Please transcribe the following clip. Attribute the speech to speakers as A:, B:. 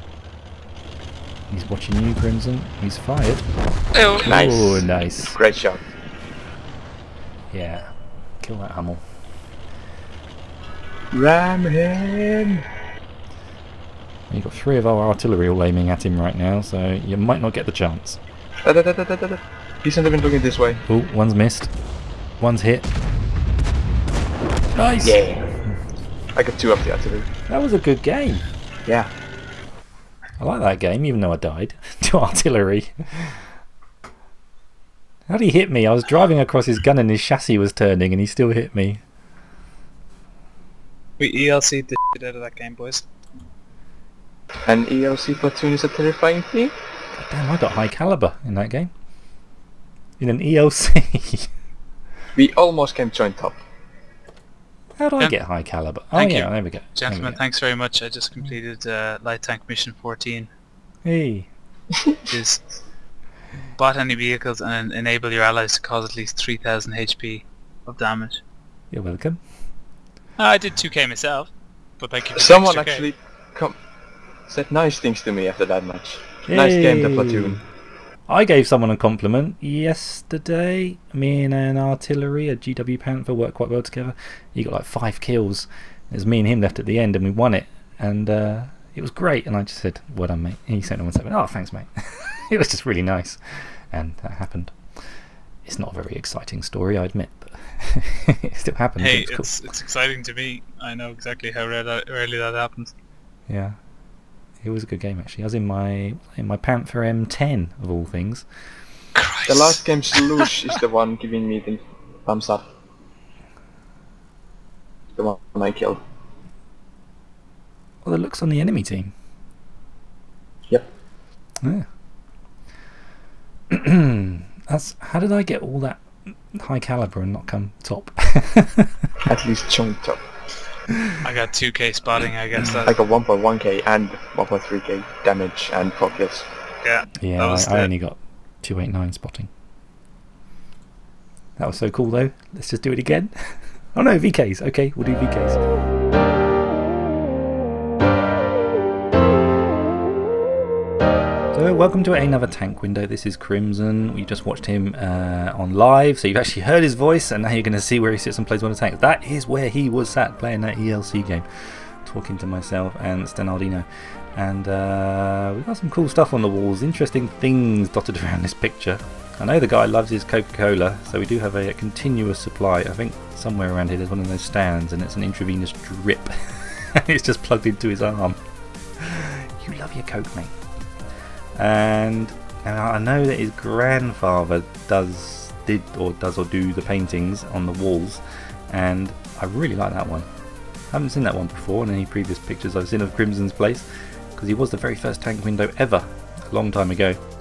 A: He's watching you, Crimson. He's fired.
B: Oh,
C: Nice.
A: Oh, nice.
C: Great shot.
A: Yeah. Kill that Hummel.
C: Ram him.
A: You've got three of our artillery all aiming at him right now, so you might not get the chance.
C: Da, da, da. He's not even looking this way.
A: Oh, one's missed. One's hit. Nice!
C: Yeah. I got two of the artillery.
A: That was a good game.
C: Yeah.
A: I like that game, even though I died to artillery. How did he hit me? I was driving across his gun and his chassis was turning and he still hit me.
B: we ELC the shit out of that game, boys.
C: An ELC platoon is a terrifying thing.
A: God damn, I got high caliber in that game. In an ELC.
C: We almost came joint top.
A: How do I
B: Gen-
A: get high caliber? Oh
B: Thank
A: yeah,
B: you.
A: there we go. There we
B: Gentlemen,
A: go.
B: thanks very much. I just completed uh, Light Tank Mission 14,
A: Hey.
B: which is bot any vehicles and enable your allies to cause at least 3000 HP of damage.
A: You're welcome.
B: I did 2k myself, but thank you for
C: Someone actually come said nice things to me after that match. Nice game, the platoon.
A: I gave someone a compliment yesterday. Me and an artillery, a GW Panther, worked quite well together. He got like five kills. It was me and him left at the end, and we won it. And uh, it was great. And I just said, "Well done, mate." And he sent him one seven. Oh, thanks, mate. it was just really nice, and that happened. It's not a very exciting story, I admit, but it still happened.
B: Hey,
A: it was cool.
B: it's it's exciting to me. I know exactly how rare that, rarely that happens.
A: Yeah, it was a good game actually. I was in my in my Panther M10 of all things.
B: Christ.
C: The last game Slush is the one giving me the thumbs up. The one I killed.
A: Well, the looks on the enemy team.
C: Yep.
A: Yeah. That's how did I get all that high caliber and not come top?
C: At least joint top.
B: I got 2k spotting, I guess. That,
C: I got 1.1k and 1.3k damage and 4 kills.
B: yeah,
A: yeah, I, I only got two eight nine spotting. That was so cool though. Let's just do it again. oh no, VKs. Okay, we'll do VKs. So, welcome to another tank window. This is Crimson. We just watched him uh, on live, so you've actually heard his voice, and now you're going to see where he sits and plays one of the tanks. That is where he was sat playing that ELC game. talking to myself and Stenaldinho. And uh, we've got some cool stuff on the walls, interesting things dotted around this picture. I know the guy loves his Coca-Cola, so we do have a, a continuous supply. I think somewhere around here there's one of those stands and it's an intravenous drip. it's just plugged into his arm. You love your Coke, mate. And, and I know that his grandfather does did or does or do the paintings on the walls, and I really like that one. I haven't seen that one before in any previous pictures I've seen of Crimson's place, because he was the very first tank window ever, a long time ago.